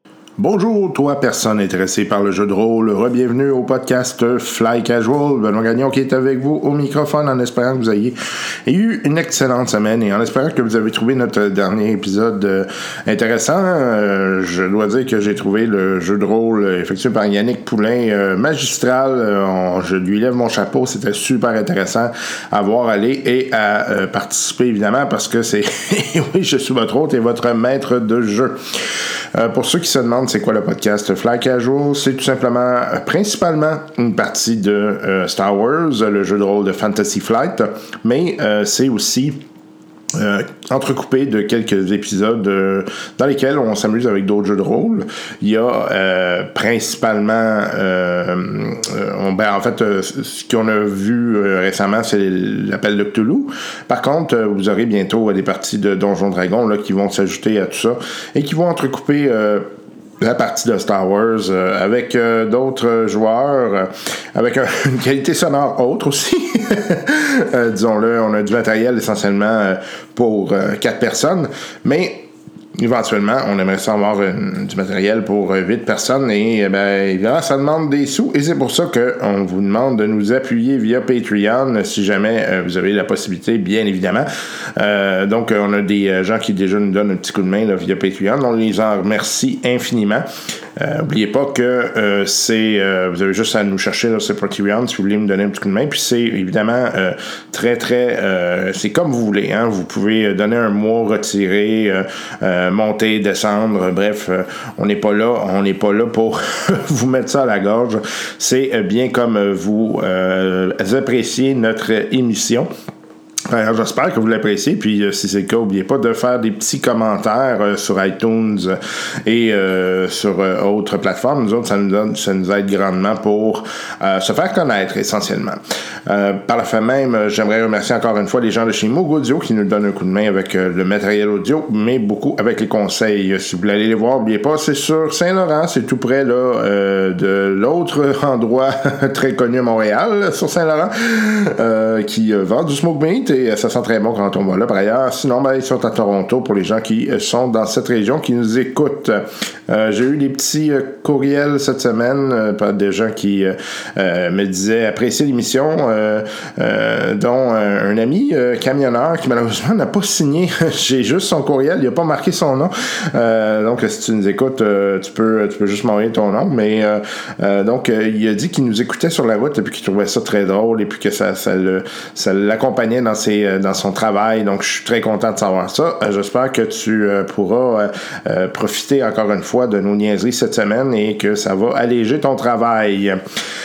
Bonjour, toi, personne intéressée par le jeu de rôle. Rebienvenue au podcast Fly Casual. Benoît Gagnon qui est avec vous au microphone en espérant que vous ayez eu une excellente semaine et en espérant que vous avez trouvé notre dernier épisode euh, intéressant. Euh, je dois dire que j'ai trouvé le jeu de rôle euh, effectué par Yannick Poulain euh, magistral. Euh, On- je lui lève mon chapeau. C'était super intéressant à voir aller et à euh, participer évidemment parce que c'est... oui, je suis votre hôte et votre maître de jeu. Euh, pour ceux qui se demandent c'est quoi le podcast Fly Casual, c'est tout simplement euh, principalement une partie de euh, Star Wars, le jeu de rôle de Fantasy Flight, mais euh, c'est aussi euh, entrecoupé de quelques épisodes euh, dans lesquels on s'amuse avec d'autres jeux de rôle. Il y a euh, principalement, euh, euh, on- ben, en fait, euh, c- ce qu'on a vu euh, récemment, c'est l'appel de Cthulhu. Par contre, euh, vous aurez bientôt euh, des parties de Donjon Dragon là, qui vont s'ajouter à tout ça et qui vont entrecouper euh, la partie de Star Wars euh, avec euh, d'autres joueurs, euh, avec un- une qualité sonore autre aussi. Euh, Disons-le, on a du matériel essentiellement euh, pour euh, quatre personnes, mais éventuellement, on aimerait ça avoir une- du matériel pour euh, huit personnes et euh, ben, évidemment, ça demande des sous et c'est pour ça qu'on vous demande de nous appuyer via Patreon si jamais euh, vous avez la possibilité, bien évidemment. Euh, donc, euh, on a des euh, gens qui déjà nous donnent un petit coup de main là, via Patreon. On les en remercie infiniment. Euh, N'oubliez pas que euh, c'est euh, vous avez juste à nous chercher là, sur Patreon si vous voulez me donner un petit coup de main. Puis c'est évidemment euh, très très euh, c'est comme vous voulez. Hein? Vous pouvez donner un mois, retirer, euh, euh, monter, descendre. Euh, Bref, euh, on n'est pas là, on n'est pas là pour vous mettre ça à la gorge. C'est euh, bien comme euh, vous euh, appréciez notre émission. Alors, Ben, j'espère que vous l'appréciez. Puis, euh, si c'est le cas, n'oubliez pas de faire des petits commentaires euh, sur iTunes et euh, sur euh, autres plateformes. Nous autres, ça nous, donne- ça nous aide grandement pour euh, se faire connaître essentiellement. Euh, par la fait même, euh, j'aimerais remercier encore une fois les gens de chez Moog Audio qui nous donnent un coup de main avec euh, le matériel audio, mais beaucoup avec les conseils. Euh, Si vous voulez aller les voir, n'oubliez pas, c'est sur Saint-Laurent, c'est tout près là, euh, de l'autre endroit très connu à Montréal, là, sur Saint-Laurent, euh, qui euh, vend du smoke meat et euh, ça sent très bon quand on va là. Par ailleurs, sinon, ben, ils sont à Toronto pour les gens qui euh, sont dans cette région, qui nous écoutent. Euh, J'ai eu des petits euh, courriels cette semaine euh, par des gens qui euh, euh, me disaient apprécier l'émission, euh, euh, dont euh, un ami euh, camionneur qui malheureusement n'a pas signé. J'ai juste son courriel, il n'a pas marqué son nom. Euh, donc, si tu nous écoutes, euh, tu, peux, tu peux juste m'envoyer ton nom. Mais euh, euh, donc, euh, il a dit qu'il nous écoutait sur la route et puis qu'il trouvait ça très drôle et puis que ça, ça, le- ça l'accompagnait dans, ses, euh, dans son travail. Donc, je suis très content de savoir ça. Euh, J'espère que tu euh, pourras euh, euh, profiter encore une fois de nos niaiseries cette semaine et que ça va alléger ton travail.